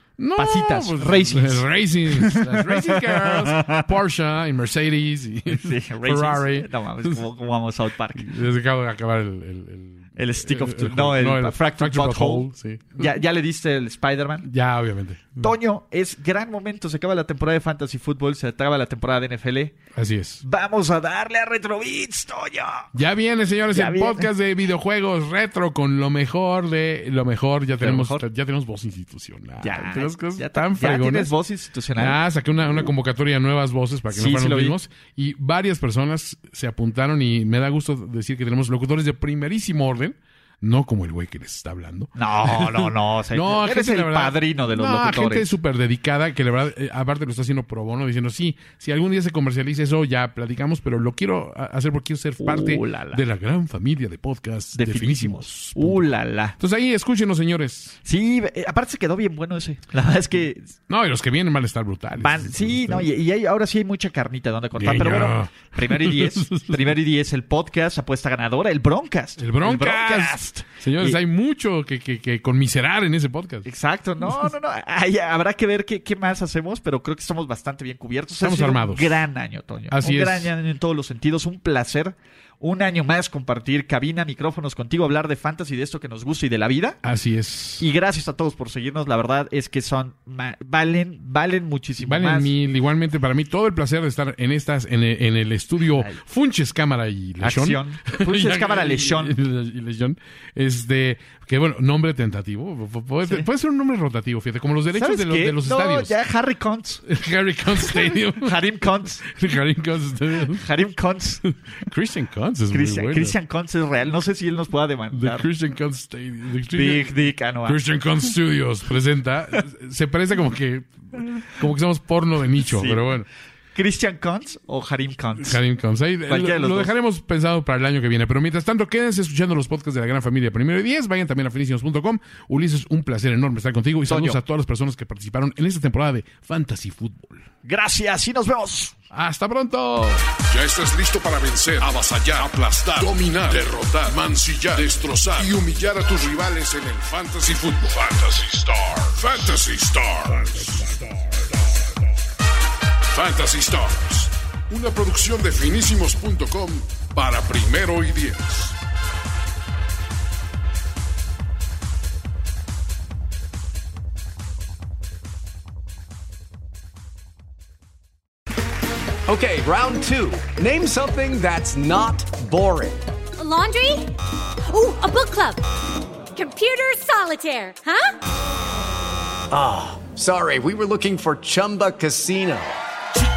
No, Pasitas, racings. las Racings, las Racing Girls, Porsche y Mercedes y Ferrari. No mames, como, como vamos a South Park. Les acabo de acabar el... El, el- El stick of... el- el- no, el, Eh, el fractured fractured butthole. butthole, sí. Ya, ya le diste el Spider-Man. Ya, obviamente. Toño, es gran momento. Se acaba la temporada de Fantasy Football, se acaba la temporada de NFL. Así es. Vamos a darle a Retrobits, Toño. Ya viene, señores, Ya el viene. podcast de videojuegos retro con lo mejor de lo mejor. Ya tenemos, mejor. ya tenemos voz institucional. Ya, Tenemos cosas ya, tan ya tienes fregones. voz institucional. Ah, saqué una, una convocatoria de nuevas voces para que Sí, no fueran sí lo los vi. mismos. Y varias personas se apuntaron y me da gusto decir que tenemos locutores de primerísimo orden, no como el güey que les está hablando. No, no, no. o sea, No, eres gente, el la verdad- padrino de los no, gente locutores. súper dedicada que la verdad, eh, aparte lo está haciendo pro bono, diciendo, sí, si algún día se comercializa eso, ya platicamos, pero lo quiero a- hacer porque quiero ser parte Uh, la, la. de la gran familia de podcasts de finísimos. Uh, la, la. Entonces ahí, escúchenos, señores. Sí, eh, aparte se quedó bien bueno ese. La verdad es que No, y los que vienen van a estar brutales. van. Sí, no, y, y hay- ahora sí hay mucha carnita donde cortar. Bien, Pero ya. bueno, primero y diez. primero y diez, el podcast, apuesta ganadora, el Broncast. El Broncast. Señores, Y- hay mucho que, que, que conmiserar en ese podcast. Exacto, no, no, no. Ahí habrá que ver qué, qué más hacemos, pero creo que estamos bastante bien cubiertos. Ha Estamos sido armados. Un gran año, Toño. Así un es. gran año en todos los sentidos. Un placer. Un año más compartir cabina, micrófonos contigo, hablar de fantasy, de esto que nos gusta y de la vida. Así es. Y gracias a todos por seguirnos. La verdad es que son ma- valen, valen muchísimo Valen más. mil. Igualmente, para mí, todo el placer de estar en estas, en el, en el estudio Ay. Funches Cámara y Lechón. Acción. Funches Y- Cámara y- Lechón. Y Lechón. Este, que bueno, nombre tentativo. Pu- Puede, Sí. puede ser un nombre rotativo, fíjate, como los derechos ¿Sabes de los, qué? de los No, estadios. ya Harry Contz. Harry Cons Stadium. Harim Contz. Harry Cons Stadium. Harim Contz. Christian Cons es muy Christian, bueno. Christian Contz es real. No sé si él nos pueda The demandar. Christian Cons Stadium. The Christian- Big Dick ah, Anoa. Christian Con Studios presenta. Se parece como que como que somos porno de nicho, Sí. pero bueno. Christian Kuntz o Harim Kuntz. Karim Combs. Ahí, Cualquiera de lo, los lo dos. dejaremos pensado para el año que viene. Pero mientras tanto, quédense escuchando los podcasts de la gran familia Primero y Diez. Vayan también a felicinos.com. Ulises, un placer enorme estar contigo. Y saludos Toño. a todas las personas que participaron en esta temporada de Fantasy Football. Gracias y nos vemos. ¡Hasta pronto! Ya estás listo para vencer, avasallar, aplastar, dominar, derrotar, mancillar, destrozar y humillar a tus rivales en el Fantasy Football. Fantasy Star. Fantasy Stars. Fantasy Stars. Una producción de finísimos.com para primero y diez. Okay, round two. Name something that's not boring. A laundry? Ooh, a book club. Computer solitaire, huh? Sorry, we were looking for Chumba Casino.